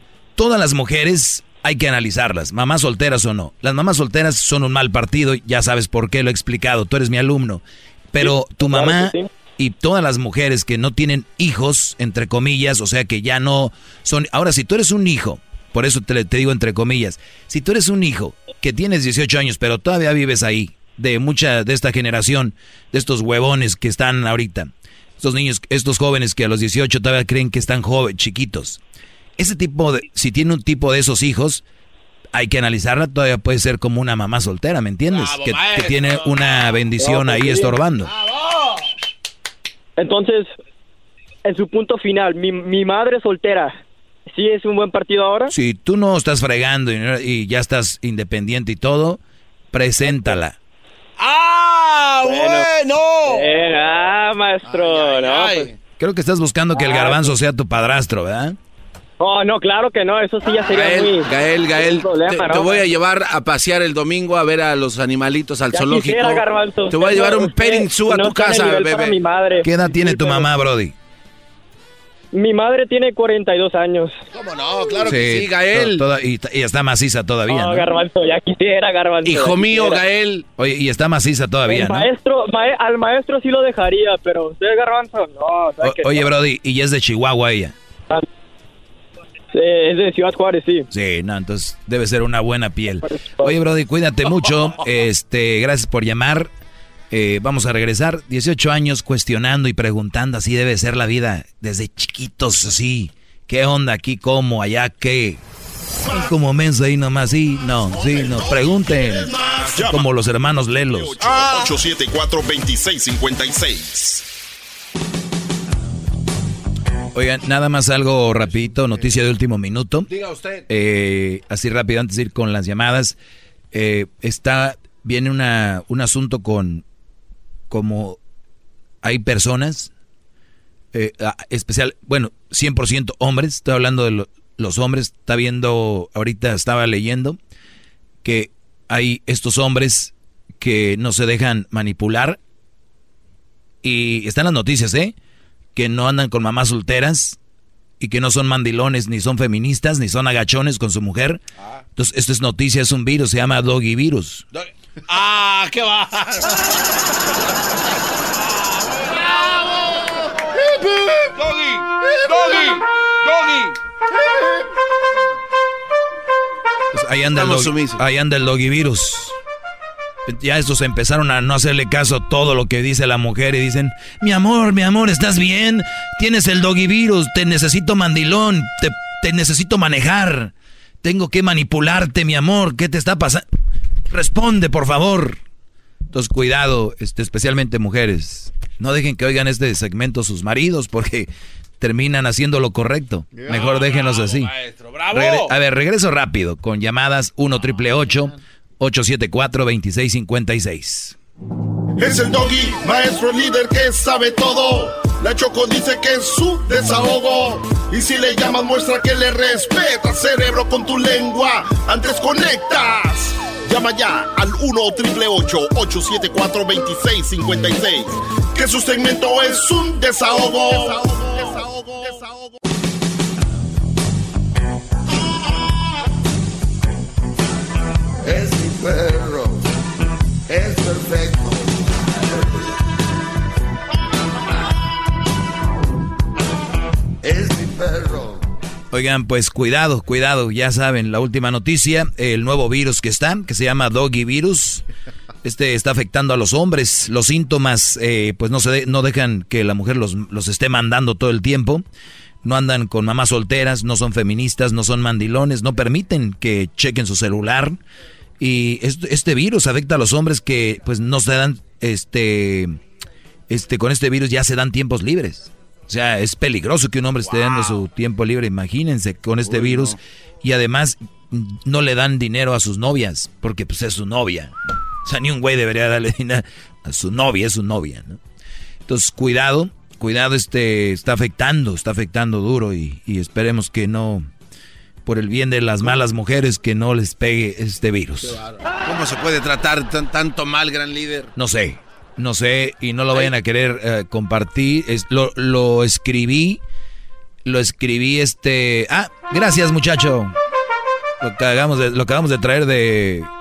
Todas las mujeres hay que analizarlas, mamás solteras o no. Las mamás solteras son un mal partido, ya sabes por qué lo he explicado, tú eres mi alumno. Pero tu mamá y todas las mujeres que no tienen hijos, entre comillas, o sea que ya no son... Ahora, si tú eres un hijo, por eso te, te digo entre comillas, si tú eres un hijo que tienes 18 años, pero todavía vives ahí, de mucha de esta generación, de estos huevones que están ahorita, estos niños, estos jóvenes que a los 18 todavía creen que están jóvenes, chiquitos. Ese tipo de, si tiene un tipo de esos hijos, hay que analizarla, todavía puede ser como una mamá soltera, ¿me entiendes? que, que tiene una bendición pues, ahí sí. estorbando. Entonces, en su punto final, mi, mi madre soltera, ¿sí es un buen partido ahora? Si tú no estás fregando y, y ya estás independiente y todo, preséntala. ¡Ah, bueno! ah, maestro, no, pues- Creo que estás buscando que el garbanzo sea tu padrastro, ¿verdad? Oh, no, claro que no, eso sí ya sería muy... Gael, Gael, Gael, un problema, te, ¿no? te voy a llevar a pasear el domingo a ver a los animalitos al Ya zoológico. quisiera, Garbanzo. te voy a llevar un petting zoo a no tu casa, bebé. mi madre. ¿Qué edad tiene tu pero- mamá, Brody? Mi madre tiene 42 años. ¿Cómo no? Claro que sí, Gael. toda- y, y está maciza todavía, No, ¿no? Garbanzo, ya quisiera, Garbanzo. Hijo mío, quisiera. Gael. Oye, y está maciza todavía, El ¿no? maestro, mae- al maestro sí lo dejaría, pero usted, Garbanzo, no. ¿sabe O- que oye, no? Brody, y ya es de Chihuahua ella. Eh, es de Ciudad Juárez, sí. Sí, no, entonces debe ser una buena piel. Oye, Brody, cuídate mucho. Este, gracias por llamar. Eh, vamos a regresar. 18 años cuestionando y preguntando. Así debe ser la vida desde chiquitos, así. ¿Qué onda aquí? ¿Cómo? ¿Allá qué? Es como mensa ahí nomás, sí, no, sí, no. Pregunten. Como los hermanos Lelos. 874-2656. Oigan, nada más algo rapidito, noticia de último minuto. Diga usted. Eh, así rápido antes de ir con las llamadas. Eh, está, viene una, un asunto con como hay personas, eh, ah, especial, bueno, 100% hombres, estoy hablando de lo- los hombres, está viendo, ahorita estaba leyendo que hay estos hombres que no se dejan manipular y están las noticias, ¿eh? Que no andan con mamás solteras y que no son mandilones, ni son feministas, ni son agachones con su mujer. Entonces, esto es noticia, es un virus, se llama Doggy Virus. ¡Ah, qué va! ¡Doggy! ¡Doggy! ¡Doggy! Pues ahí, anda el Estamos dog- sumisos. ahí anda el Doggy Virus. Ya estos empezaron a no hacerle caso a todo lo que dice la mujer y dicen, mi amor, mi amor, ¿estás bien? Tienes el Doggy Virus, te necesito mandilón, te, te necesito manejar. tengo que manipularte, mi amor. ¿Qué te está pasando? Responde, por favor. Entonces, cuidado, este, especialmente mujeres. No dejen que oigan este segmento sus maridos porque terminan haciendo lo correcto. Mejor déjenlos así. Regre- a ver, regreso rápido con llamadas 1 triple 874 2656. Es el doggy, maestro líder que sabe todo. La Choco dice que es su desahogo. Y si le llamas, muestra que le respeta, cerebro, con tu lengua. Antes conectas. Llama ya al 1 874 2656 Que su segmento es un desahogo. Desahogo, desahogo. Es mi perro. Es perfecto. Es mi perro. Oigan, pues cuidado, cuidado, ya saben, la última noticia, el nuevo virus que está, que se llama Doggy Virus. Este está afectando a los hombres. Los síntomas, eh, pues no se de- no dejan que la mujer los, los esté mandando todo el tiempo. No andan con mamás solteras, no son feministas, no son mandilones, no permiten que chequen su celular. Y este, virus afecta a los hombres que, pues, no se dan, este, este, con este virus ya se dan tiempos libres. O sea, es peligroso que un hombre esté dando su tiempo libre, imagínense, con este virus. Y además, no le dan dinero a sus novias, porque pues es su novia. O sea, ni un güey debería darle dinero a su novia, es su novia, ¿no? Entonces, cuidado, cuidado, este, está afectando, está afectando duro y, y esperemos que no, por el bien de las malas mujeres, que no les pegue este virus. ¿Cómo se puede tratar tan- tanto mal, gran líder? No sé, no sé, y no lo vayan a querer eh, compartir. Es- lo, lo escribí, lo escribí este... Ah, gracias muchacho. Lo que, hagamos de- lo acabamos de traer de,